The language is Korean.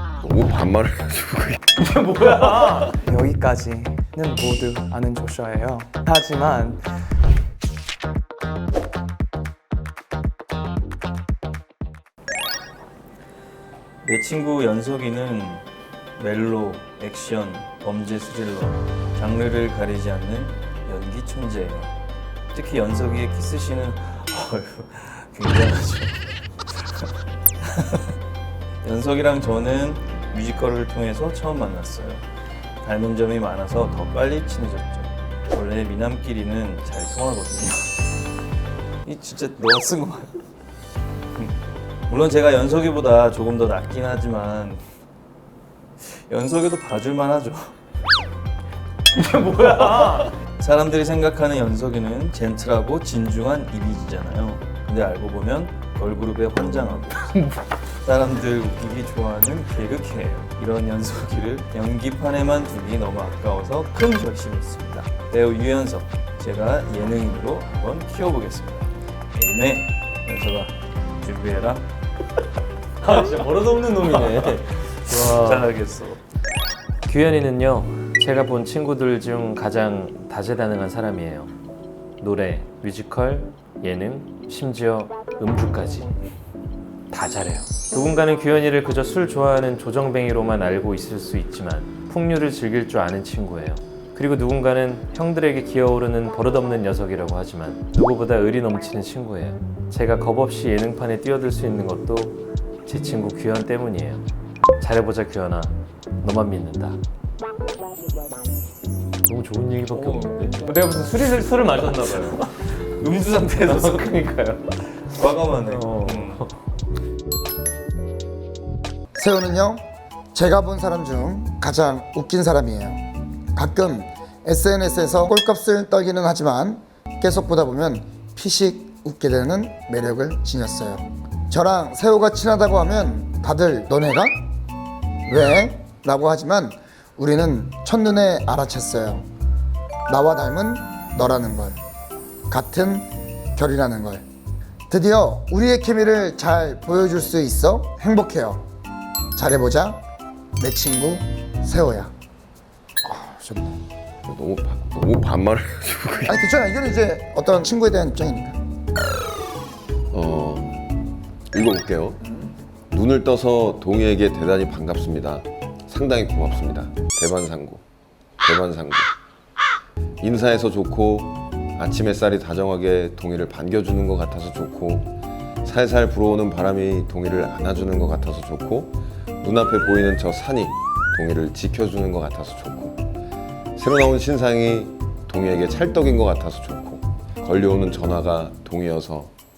너무 반말을 해가지고 여기까지는 모두 아는 조슈아예요. 하지만 내 친구 연석이는 멜로, 액션, 범죄 스릴러 장르를 가리지 않는 연기 천재예요. 특히 연석이의 키스씬은 어휴, 굉장하죠. 연석이랑 저는 뮤지컬을 통해서 처음 만났어요. 닮은 점이 많아서 더 빨리 친해졌죠. 원래 미남끼리는 잘 통하거든요. 이 진짜 너가 쓴거 맞아? 물론 제가 연석이보다 조금 더 낫긴 하지만 연석이도 봐줄만 하죠. 이게 뭐야? 사람들이 생각하는 연석이는 젠틀하고 진중한 이미지잖아요. 근데 알고 보면 걸그룹에 환장하고 사람들 웃기기 좋아하는 개그캐예요. 이런 연석이를 연기판에만 두기 너무 아까워서 큰 결심했습니다. 배우 유연석, 제가 예능인으로 한번 키워보겠습니다. 에이메, 연석아, 준비해라. 아 진짜 버릇없는 놈이네. 잘하겠어. 규현이는요 제가 본 친구들 중 가장 다재다능한 사람이에요. 노래, 뮤지컬, 예능, 심지어 음주까지 다 잘해요. 누군가는 규현이를 그저 술 좋아하는 조정뱅이로만 알고 있을 수 있지만 풍류를 즐길 줄 아는 친구예요. 그리고 누군가는 형들에게 기어오르는 버릇없는 녀석이라고 하지만 누구보다 의리 넘치는 친구예요. 제가 겁없이 예능판에 뛰어들 수 있는 것도 제 친구 규현 때문이에요. 잘해보자 규현아, 너만 믿는다. 너무 좋은 얘기밖에 없는데. 내가 무슨 술을 술을 마셨나 봐요. 음주 상태에서 그러니까요. 과감하네. 어. 음. 세호는요 제가 본 사람 중 가장 웃긴 사람이에요 가끔 SNS에서 꼴값을 떨기는 하지만 계속 보다 보면 피식 웃게 되는 매력을 지녔어요 저랑 세호가 친하다고 하면 다들 너네가? 왜? 라고 하지만 우리는 첫눈에 알아챘어요. 나와 닮은 너라는 걸 같은 결이라는 걸. 드디어 우리의 케미를 잘 보여줄 수 있어 행복해요. 잘해보자 내 친구 세호야. 아, 좋네. 너무 바- 너무 반말을 해가지고 아니 괜찮아. 이거는 이제 어떤 친구에 대한 입장이니까. 어 읽어볼게요. 눈을 떠서 동희에게 대단히 반갑습니다. 상당히 고맙습니다. 대반상구, 대반상구. 인사해서 좋고 아침 햇살이 다정하게 동희를 반겨주는 것 같아서 좋고 살살 불어오는 바람이 동희를 안아주는 것 같아서 좋고 눈앞에 보이는 저 산이 동희를 지켜주는 것 같아서 좋고 새로 나온 신상이 동희에게 찰떡인 것 같아서 좋고 걸려오는 전화가 동희여서